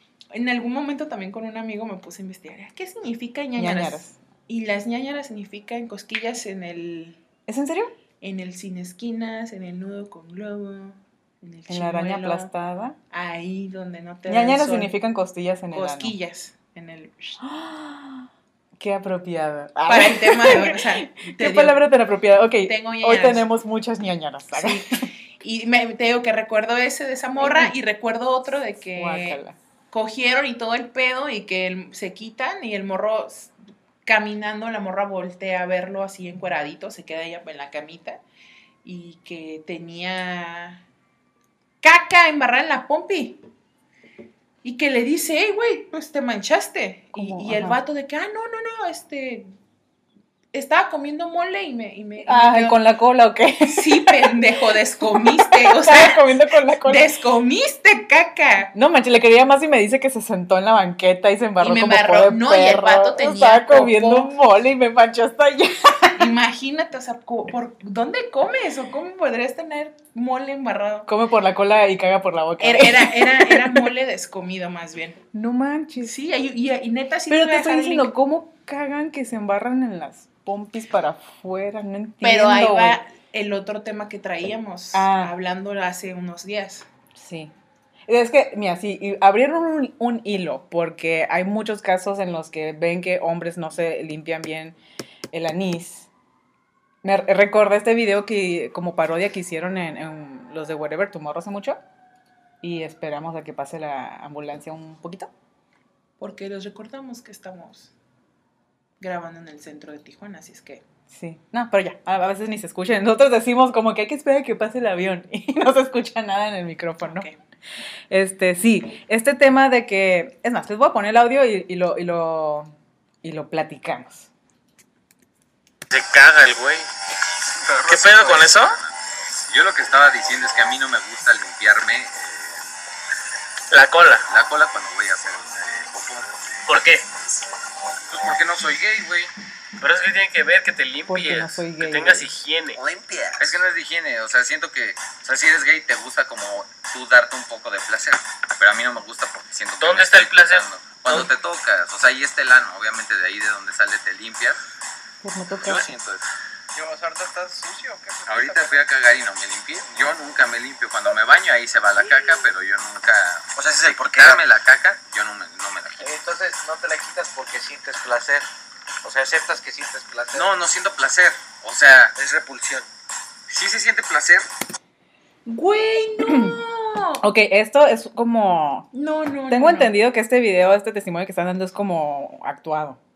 En algún momento también con un amigo me puse a investigar. ¿Qué significa ñañeras? ñañeras. Y las ñañaras significan cosquillas en el, ¿Es en serio? en el sin esquinas, en el nudo con globo, en el En la araña chimuelo, aplastada. Ahí donde no te da el ñañeras sol. significan costillas en el ano. cosquillas en el ¡Ah! Qué apropiada. para el tema de hoy, o sea, te Ah. Qué digo, palabra tan apropiada. Ok, tengo hoy ñañaras. tenemos muchas ñañaras. y me, te digo que recuerdo ese de esa morra y recuerdo otro de que Guácala. cogieron y todo el pedo y que el- se quitan y el morro s- caminando, la morra voltea a verlo así encueradito, se queda ella en la camita y que tenía caca embarrada en la pompi. Y que le dice, hey, güey, pues te manchaste. Y, Como, y el ajá. vato de que, ah, no, no, no, este, estaba comiendo mole y me... Y me, y me Ay, quedo- con la cola o qué? Sí, pendejo, descomiste, o Estaba sea, comiendo con la cola. descomiste caca. No manches, le quería más y me dice que se sentó en la banqueta y se embarró Y me como embarró. pobre No, y perro. el vato tenía Estaba popó. comiendo un mole y me manchó hasta allá. Imagínate, o sea, co- por, ¿dónde comes o cómo podrías tener mole embarrado? Come por la cola y caga por la boca. Era, era, era, era mole descomido más bien. No manches. Sí, y, y- y neta sí Pero voy te a estoy dejar el diciendo, link. ¿cómo cagan que se embarran en las pompis para afuera? No entiendo. Pero ahí güey. va el otro tema que traíamos Ah. hablando hace unos días. Sí. Es que, mira, sí, y abrieron un, un hilo, porque hay muchos casos en los que ven que hombres no se limpian bien el anís. Me re- recordé este video que, como parodia que hicieron en, en los de Whatever Tomorrow hace mucho. Y esperamos a que pase la ambulancia un poquito. Porque les recordamos que estamos grabando en el centro de Tijuana, así es que. Sí. No, pero ya, a, a veces ni se escucha. Nosotros decimos como que hay que esperar a que pase el avión y no se escucha nada en el micrófono. ok. Este, sí, este tema de que, es más, les voy a poner el audio y, y lo, y, lo, y lo platicamos. Se caga el güey. ¿Qué pedo con eso? Yo lo que estaba diciendo es que a mí no me gusta limpiarme eh, La cola. la cola cuando voy a hacer eh, popó. ¿Por qué? Pues porque no soy gay, güey. Pero es que tiene que ver que te Porque limpies, no soy que gay, tengas güey. higiene. Limpia. Es que no es de higiene, o sea, siento que, o sea, si eres gay te gusta como tú darte un poco de placer, pero a mí no me gusta porque siento que ¿Dónde me está el estoy placer? tocando. Cuando te tocas, o sea, ahí está el ano, obviamente de ahí de donde sale te limpias. Pues no Yo tocas. siento eso. Yo, o sea, ahorita estás sucio. ¿Qué puta? Ahorita fui a cagar y no me limpié. Yo nunca me limpio. Cuando me baño ahí se va la caca, pero yo nunca... O sea, ese es el por Darme la caca, yo no me, no me la quito. Entonces no te la quitas porque sientes placer. O sea, aceptas que sientes placer. No, no siento placer. O sea, Es repulsión. sí se siente placer, Güey, no. Ok, esto es como... No, no. Tengo no, no. entendido que este video, este testimonio que están dando es como actuado.